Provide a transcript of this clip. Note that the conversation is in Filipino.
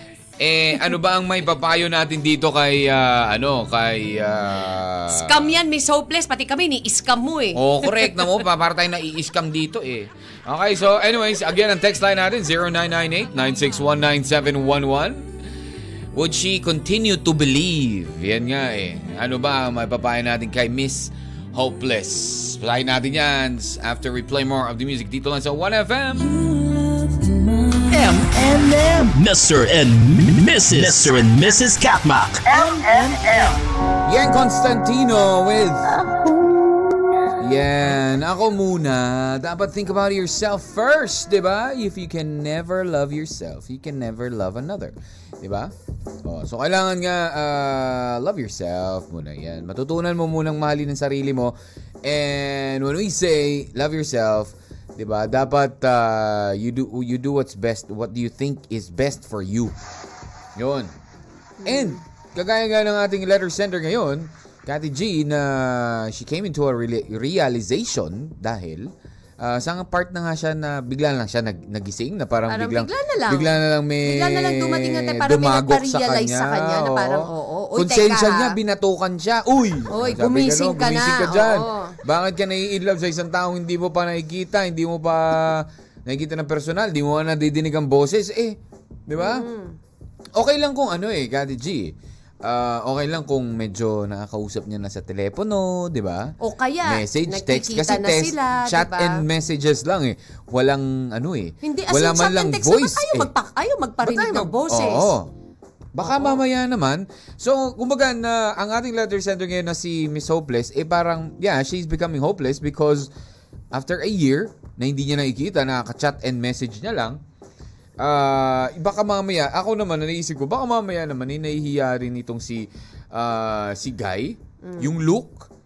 Eh, ano ba ang may papayo natin dito kay, ah, ano, kay... ah, Scam yan, Miss Hopeless. Pati kami, ni-scam mo eh. Oh, correct na mo. Pa, para tayo nai-scam dito eh. Okay, so anyways, again, ang text line natin, 0998-961-9711. Would she continue to believe? Yan nga eh. Ano ba ang mapapayo natin kay Miss Hopeless? Patayin natin yan after we play more of the music dito lang sa 1FM. M&M. Mr. and Mrs. Mr. and Mrs. Katmak. Yan Constantino with... Yan, ako muna. Dapat think about yourself first, di ba? If you can never love yourself, you can never love another. Di ba? Oh, so, kailangan nga uh, love yourself muna. Yan. Matutunan mo munang mahalin ang sarili mo. And when we say love yourself, di ba? Dapat uh, you do you do what's best. What do you think is best for you? Yun. And, kagaya nga ng ating letter sender ngayon, Kati G, na she came into a reali- realization dahil uh, sa part na nga siya na bigla na lang siya nag, nagising na parang, Parang biglang bigla na lang. bigla na lang may Bigla na lang dumating na tayo, parang may dumagok nagpa-realize sa kanya na oo. parang, oo, Uy, Konsensya teka, niya, binatukan siya. Uy! Uy, Sabi gumising ka na. gumising ka dyan. Oo. Bakit ka nai-inlove sa isang taong hindi mo pa nakikita, hindi mo pa nakikita ng personal, hindi mo pa nadidinig ang boses, eh, di ba? Mm. Okay lang kung ano eh, Kati G. Ah, okay lang kung medyo nakakausap niya na sa telepono, di ba? O kaya, Message, text. Kasi na text, sila, chat diba? and messages lang eh. Walang ano eh. Hindi, as Wala man chat lang and text voice ayaw, eh. magpa, ayaw magparinig tayo ng boses. Oo. Baka mamaya naman. So, kumbaga na ang ating letter sender ngayon na si Miss Hopeless, eh parang, yeah, she's becoming hopeless because after a year na hindi niya nakikita, nakaka-chat and message niya lang, ah baka mamaya, ako naman, naisip ko, baka mamaya naman, eh, nahihiya rin itong si, ah, si Guy, Mm. yung Luke,